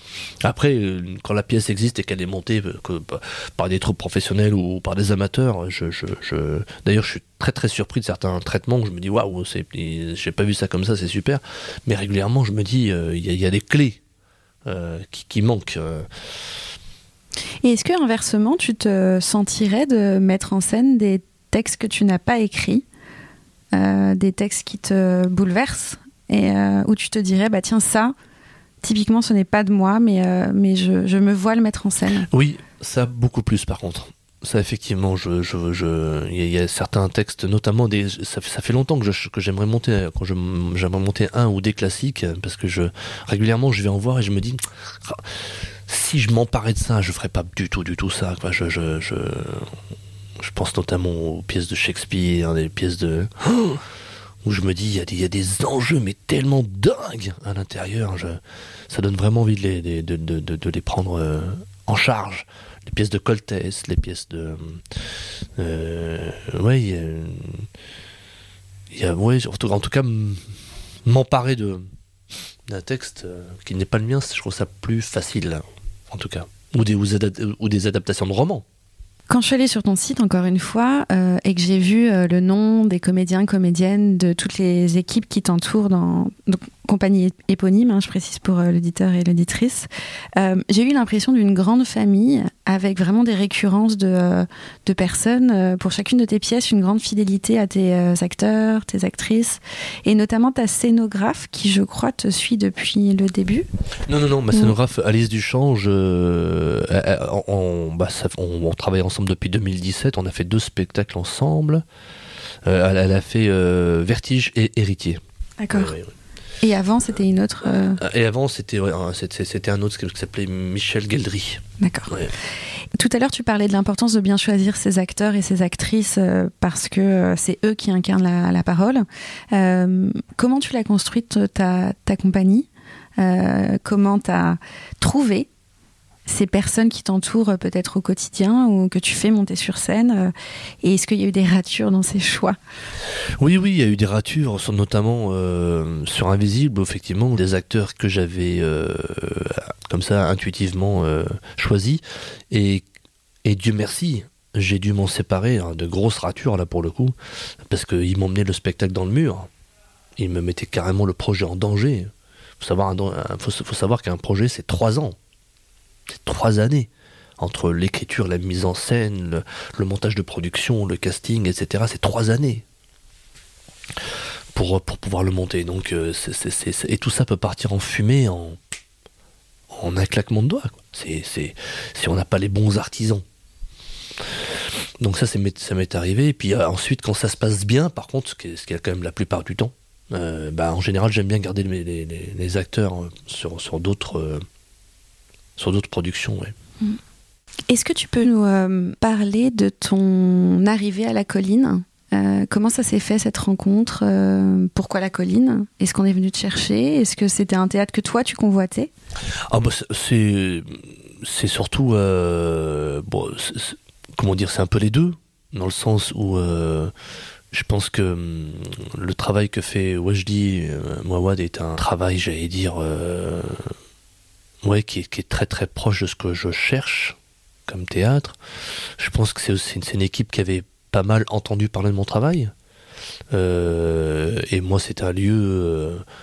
Après, euh, quand la pièce existe et qu'elle est montée euh, par des troupes professionnelles ou par des amateurs, d'ailleurs, je suis très très surpris de certains traitements. Je me dis waouh, j'ai pas vu ça comme ça, c'est super. Mais régulièrement, je me dis euh, il y, a des clés qui, manquent. Et est-ce que inversement, tu te sentirais de mettre en scène des textes que tu n'as pas écrits, des textes qui te bouleversent et où tu te dirais bah tiens ça typiquement, ce n'est pas de moi, mais, euh, mais je, je, me vois le mettre en scène. Oui, ça beaucoup plus par contre. Ça, effectivement, je, je, je, il y, a certains textes, notamment des, ça, fait longtemps que, que j'aimerais monter, quand j'aimerais monter un ou des classiques, parce que je, régulièrement, je vais en voir et je me dis, ah, si je m'emparais de ça, je ferais pas du tout, du tout ça, quoi. Je, je, je, je pense notamment aux pièces de Shakespeare, des pièces de, où je me dis, il y, y, a des enjeux, mais tellement dingues à l'intérieur. Ça donne vraiment envie de les, prendre euh, en charge. Les pièces de Coltès, les pièces de. Euh, ouais, il y a. ouais, en, tout, cas, m'emparer d'un texte euh, qui n'est pas le mien, je trouve ça plus facile, en tout cas. Ou des adaptations de romans. Quand je suis allée sur ton site, encore une fois, euh, et que j'ai vu euh, le nom des comédiens, comédiennes, de toutes les équipes qui t'entourent dans donc, compagnie éponyme, hein, je précise pour euh, l'auditeur et l'auditrice, j'ai eu l'impression d'une grande famille avec vraiment des récurrences de, de personnes. pour chacune de tes pièces, une grande fidélité à tes acteurs, tes actrices, et notamment ta scénographe qui, je crois, te suit depuis le début. Non, non, non, ma scénographe Alice Duchange, on, bah, on, on travaille ensemble depuis 2017. On a fait deux spectacles ensemble. Euh, elle, a fait euh, Vertige et Héritier. D'accord. Et avant, c'était une autre. Euh, et avant, c'était c'était un autre qui s'appelait Michel Geldry. D'accord. Tout à l'heure, tu parlais de l'importance de bien choisir ses acteurs et ses actrices parce que c'est eux qui incarnent la, parole. comment tu l'as construite ta, ta compagnie? Comment tu as trouvé ces personnes qui t'entourent peut-être au quotidien ou que tu fais monter sur scène euh, Et est-ce qu'il y a eu des ratures dans ces choix? Oui, oui, il y a eu des ratures, notamment euh, sur Invisible, effectivement, des acteurs que j'avais euh, comme ça intuitivement choisis. Et, et Dieu merci, j'ai dû m'en séparer, hein, de grosses ratures là pour le coup, parce qu'ils m'emmenaient le spectacle dans le mur. Ils me mettaient carrément le projet en danger. Faut savoir, faut savoir qu'un projet c'est trois ans trois années entre l'écriture, la mise en scène, le, montage de production, le casting, etc. C'est trois années pour, pour pouvoir le monter. Donc, euh, et tout ça peut partir en fumée en, en un claquement de doigts. Si on n'a pas les bons artisans. Donc ça, ça m'est arrivé. Et puis euh, ensuite, quand ça se passe bien, par contre, ce qui est, est quand même la plupart du temps, euh, bah, en général, j'aime bien garder les, les, acteurs sur, sur d'autres sur d'autres productions. Ouais. Mm. Est-ce que tu peux nous euh, parler de ton arrivée à la colline? Euh, Comment ça s'est fait cette rencontre? Euh, Pourquoi la colline? Est-ce qu'on est venu te chercher? Est-ce que c'était un théâtre que toi tu convoitais? Ah bah c'est c'est surtout bon, comment dire, c'est un peu les deux, dans le sens où je pense que hum, le travail que fait Wajdi Mouawad est un travail, j'allais dire, ouais, qui est, très très proche de ce que je cherche comme théâtre. Je pense que c'est aussi une équipe qui avait pas mal entendu parler de mon travail. Euh, et moi, c'est un lieu.